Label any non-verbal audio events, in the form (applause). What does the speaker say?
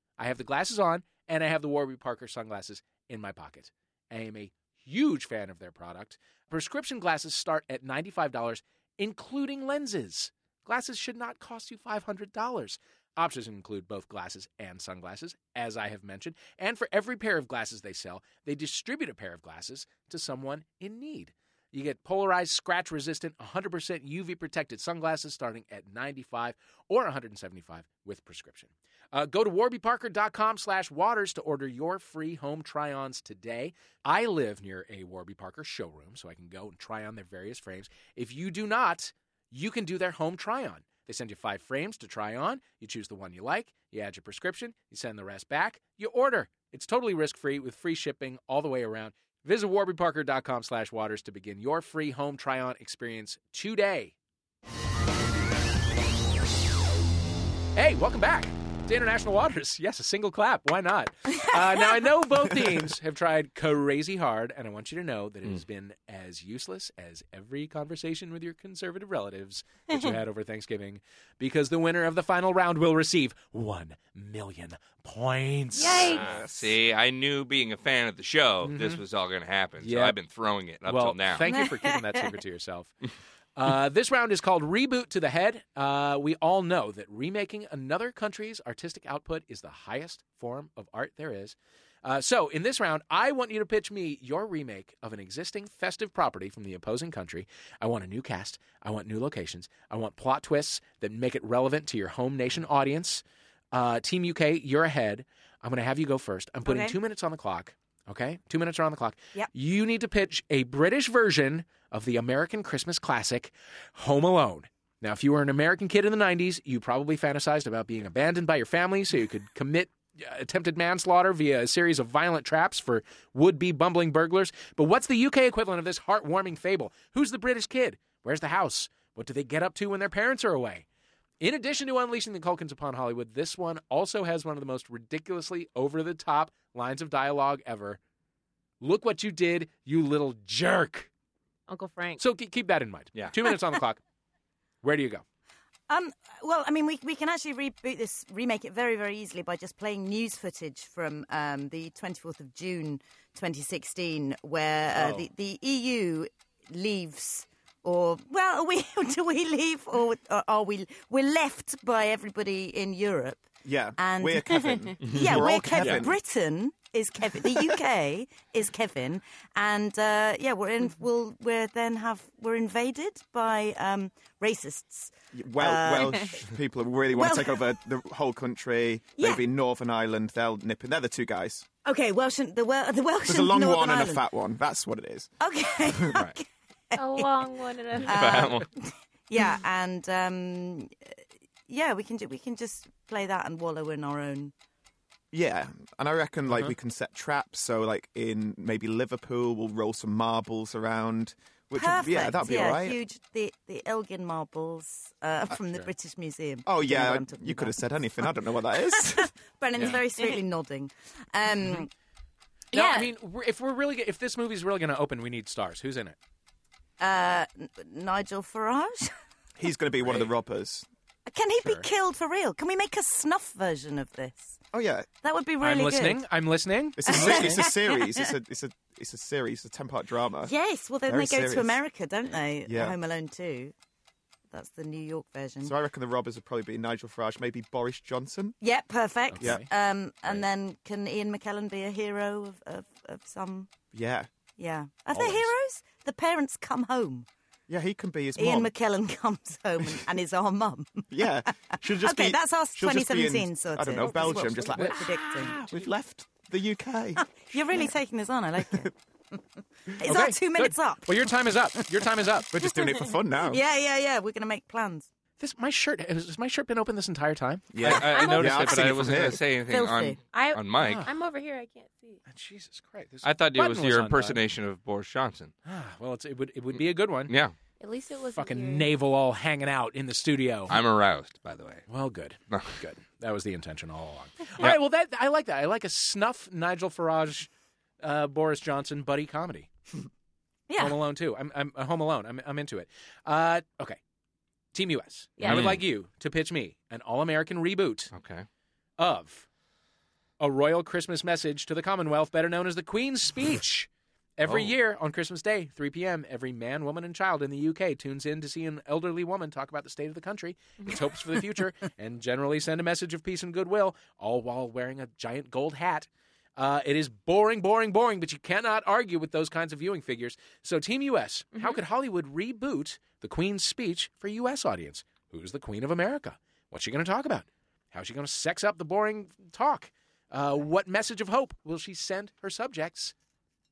I have the glasses on and I have the Warby Parker sunglasses in my pocket. I am a huge fan of their product. Prescription glasses start at $95, including lenses. Glasses should not cost you $500. Options include both glasses and sunglasses, as I have mentioned. And for every pair of glasses they sell, they distribute a pair of glasses to someone in need. You get polarized, scratch resistant, 100% UV protected sunglasses starting at 95 or 175 with prescription. Uh, go to warbyparker.com slash waters to order your free home try ons today. I live near a Warby Parker showroom, so I can go and try on their various frames. If you do not, you can do their home try on. They send you five frames to try on. You choose the one you like, you add your prescription, you send the rest back, you order. It's totally risk free with free shipping all the way around. Visit warbyparker.com slash waters to begin your free home try on experience today. Hey, welcome back to International Waters. (laughs) Yes, a single clap. Why not? Uh, now, I know both teams have tried crazy hard, and I want you to know that it has been as useless as every conversation with your conservative relatives that you had over Thanksgiving because the winner of the final round will receive one million points. Ah, see, I knew being a fan of the show, this was all going to happen. So Yeah. I've been throwing it up well, till now. (laughs) Thank you for keeping that secret to yourself. Uh, this round is called Reboot to the Head. Uh, we all know that remaking another country's artistic output is the highest form of art there is. Uh, so, in this round, I want you to pitch me your remake of an existing festive property from the opposing country. I want a new cast. I want new locations. I want plot twists that make it relevant to your home nation audience. Uh, Team UK, you're ahead. I'm going to have you go first. I'm putting Okay. two minutes on the clock. Okay? Two minutes are on the clock. Yep. You need to pitch a British version of the American Christmas classic, Home Alone. Now, if you were an American kid in the 90s, you probably fantasized about being abandoned by your family so you could commit uh, attempted manslaughter via a series of violent traps for would be bumbling burglars. But what's the UK equivalent of this heartwarming fable? Who's the British kid? Where's the house? What do they get up to when their parents are away? In addition to unleashing the Culkins upon Hollywood, this one also has one of the most ridiculously over the top lines of dialogue ever. Look what you did, you little jerk. Uncle Frank. So ke- keep that in mind. Yeah. Two minutes on the clock. Where do you go? Um, well, I mean, we, we can actually reboot this, remake it very, very easily by just playing news footage from um, the 24th of June 2016, where uh, Oh. the, the EU leaves. Or well, are we (laughs) do we leave, or, or are we we're left by everybody in Europe? Yeah, And we're Kevin. (laughs) yeah, We're we're, all Kevin. Kevin. Britain is Kevin. (laughs) The UK is Kevin, and uh, yeah, we're in. We'll we're then have we're invaded by um, racists. Well, Uh, Welsh people who really want Well- to take over the whole country. Yeah. Maybe Northern Ireland. They'll nip in. They're the two (laughs) guys. Okay, Welsh and the, Wel- the Welsh. There's a long and Northern one and a Ireland. fat one. That's what it is. Okay. (laughs) A long one and (laughs) a Uh, (laughs) yeah, and um, yeah, we can ju- we can just play that and wallow in our own. Yeah, and I reckon like Uh-huh. we can set traps. So like in maybe Liverpool, we'll roll some marbles around. Which Perfect. yeah, that'd be yeah, all right. Huge the the Elgin marbles uh, from the sure. British Museum. Oh Don't know yeah, what I- I'm talking you could about. have said anything. I don't know what that is. (laughs) Brennan's Yeah. very sweetly (laughs) nodding. Um, No, yeah, I mean, we're- if we're really, if this movie's really going to open, we need stars. Who's in it? uh, N- Nigel Farage. (laughs) He's going to be one of the robbers. Can he be Sure. killed for real? Can we make a snuff version of this? Oh yeah, That would be really I'm good. listening. I'm listening. It's a, se- it's a series. It's a it's a it's a series. A ten part drama. Yes, well then Very they go serious. to America, don't they? Yeah. Home Alone 2. That's the New York version. So I reckon the robbers would probably be Nigel Farage, maybe Boris Johnson. yeah, perfect. Yeah. Um, and then can Ian McKellen be a hero of, of, of some? Yeah, Yeah. Are Always. they heroes? The parents come home. yeah, he can be his Ian mom. McKellen (laughs) comes home and, and is our mum. yeah, she'll just okay, be- that's us she'll just be in, 2017 sort I don't of. know That's what Belgium, just like we're predicting. "Ah, we've left the (laughs) UK. You're really taking this on. I like it. is our two minutes up? Well, your time is up. Your time is up. We're just doing it for fun now. Yeah, yeah, yeah. We're going to make plans. This my shirt has my shirt been open this entire time? Yeah. I- I I'm noticed over it, but here. I was wasn't gonna say anything on- Filthy. I, on mic. I'm over here. I can't see. Ah, Jesus Christ! I thought it button was was your undone. impersonation of Boris Johnson. well, it's, it would it would be a good one. Yeah. At least it was Fucking navel all hanging out in the studio. I'm aroused, by the way. Well, (laughs) good. Good. That was the intention all along. All right. Well, that I like that. I like a snuff Nigel Farage uh, Boris Johnson buddy (laughs) comedy. Yeah. Home Alone too. I'm, I'm uh, Home Alone. I'm, I'm into it. Uh, okay. Team US. Yeah. I would Mm. like you to pitch me an all American reboot okay. of A Royal Christmas Message to the Commonwealth, better known as the Queen's Speech. Every Oh. year on Christmas Day, 3 p.m., every man, woman, and child in the UK tunes in to see an elderly woman talk about the state of the country, its hopes for the future, and generally send a message of peace and goodwill, all while wearing a giant gold hat. Uh, it is boring, boring, boring, but you cannot argue with those kinds of viewing figures. So, Team US, how could Hollywood reboot the Queen's speech for US audience? Who's the Queen of America? What's she going to talk about? How's she going to sex up the boring talk? Uh, what message of hope will she send her subjects?